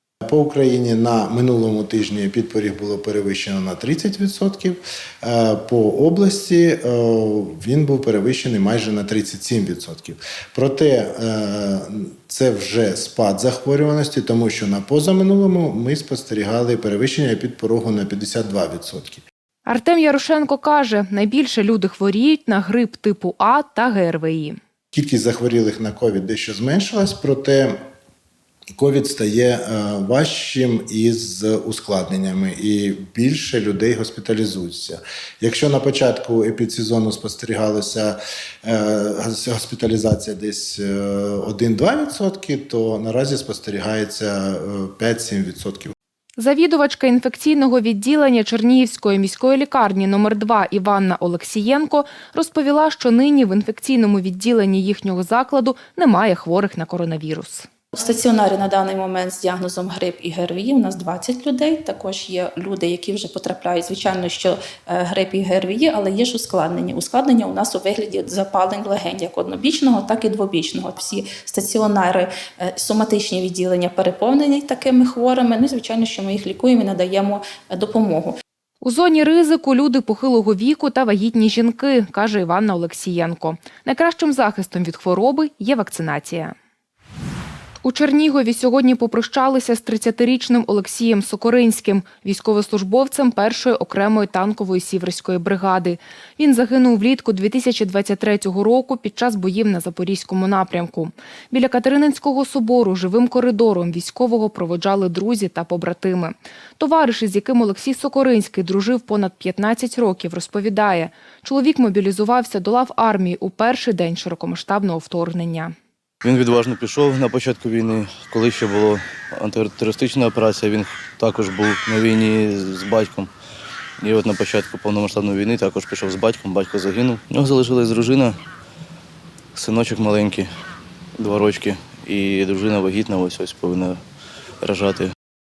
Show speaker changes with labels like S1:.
S1: По Україні на минулому тижні підпоріг було перевищено на 30%. Е, По області е, він був перевищений майже на 37%. Проте е, це вже спад захворюваності, тому що на позаминулому ми спостерігали перевищення підпорогу на 52%.
S2: Артем Ярошенко каже, найбільше люди хворіють на грип типу А та ГРВІ.
S1: Кількість захворілих на ковід дещо зменшилась, проте ковід стає е, важчим із ускладненнями, і більше людей госпіталізуються. Якщо на початку епідсезону спостерігалася е, госпіталізація десь е, 1-2%, то наразі спостерігається е, 5-7%.
S2: Завідувачка інфекційного відділення Чернігівської міської лікарні номер 2 Іванна Олексієнко розповіла, що нині в інфекційному відділенні їхнього закладу немає хворих на коронавірус.
S3: У стаціонарі на даний момент з діагнозом грип і ГРВІ у нас 20 людей. Також є люди, які вже потрапляють, звичайно, що е, грип і ГРВІ, але є ж ускладнення. Ускладнення у нас у вигляді запалень легень, як однобічного, так і двобічного. Всі стаціонари, е, соматичні відділення переповнені такими хворими. Ну звичайно, що ми їх лікуємо і надаємо е, допомогу.
S2: У зоні ризику люди похилого віку та вагітні жінки, каже Іванна Олексієнко. Найкращим захистом від хвороби є вакцинація. У Чернігові сьогодні попрощалися з 30-річним Олексієм Сокоринським, військовослужбовцем першої окремої танкової сіверської бригади. Він загинув влітку 2023 року під час боїв на Запорізькому напрямку. Біля Катерининського собору живим коридором військового проводжали друзі та побратими. Товариш, із яким Олексій Сокоринський дружив понад 15 років, розповідає, чоловік мобілізувався до лав армії у перший день широкомасштабного вторгнення.
S4: Він відважно пішов на початку війни, коли ще була антитерористична операція. Він також був на війні з батьком. І от на початку повномасштабної війни також пішов з батьком, батько загинув. У нього залишилась дружина, синочок маленький, два рочки, і дружина вагітна, ось ось повинна рожати.